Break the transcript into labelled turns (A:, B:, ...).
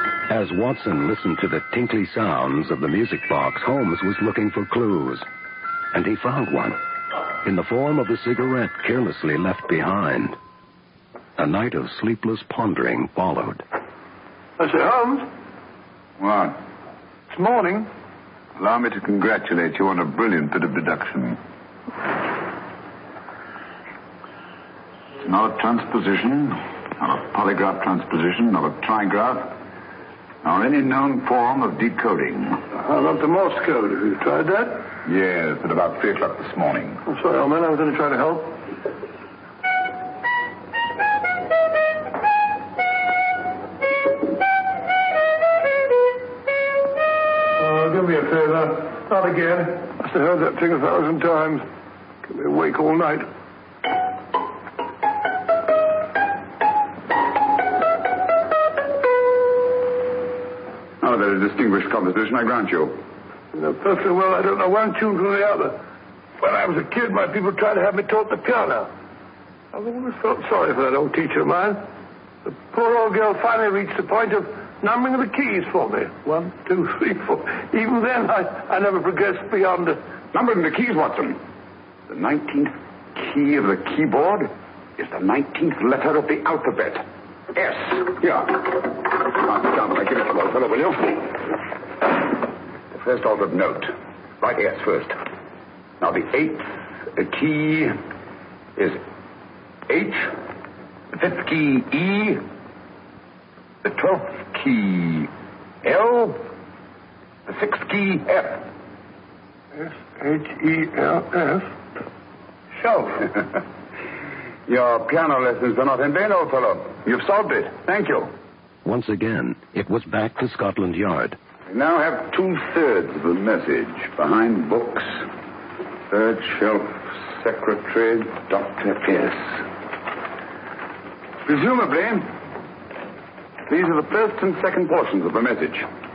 A: As Watson listened to the tinkly sounds of the music box, Holmes was looking for clues. And he found one in the form of the cigarette carelessly left behind. A night of sleepless pondering followed.
B: I say, Holmes,
C: What?
B: it's morning.
C: Allow me to congratulate you on a brilliant bit of deduction. It's not a transposition, not a polygraph transposition, not a trigraph, nor any known form of decoding.
B: Uh, How about the Morse code? Have you tried that?
C: Yes, at about 3 o'clock this morning.
B: I'm sorry, old man. I was going to try to help. Oh, do me a favor. Not again. Must have heard that thing a thousand times. Kept me awake all night.
C: Is a I grant you.
B: You know perfectly well I don't know one tune from the other. When I was a kid, my people tried to have me taught the piano. I've always felt sorry for that old teacher of mine. The poor old girl finally reached the point of numbering the keys for me. One, two, three, four. Even then, I, I never progressed beyond the...
C: Numbering the keys, Watson. The 19th key of the keyboard is the 19th letter of the alphabet. S. Here. Mark it down when I give it to you, old fellow, will you? The first altered note. Write S first. Now, the eighth uh, key is H. The fifth key, E. The twelfth key, L. The sixth key, F.
B: S-H-E-L-F.
C: Shelf. Your piano lessons were not in vain, old fellow. You've solved it. Thank you.
A: Once again, it was back to Scotland Yard.
C: We now have two thirds of the message behind books. Third shelf, secretary, Dr. S. Presumably, these are the first and second portions of the message.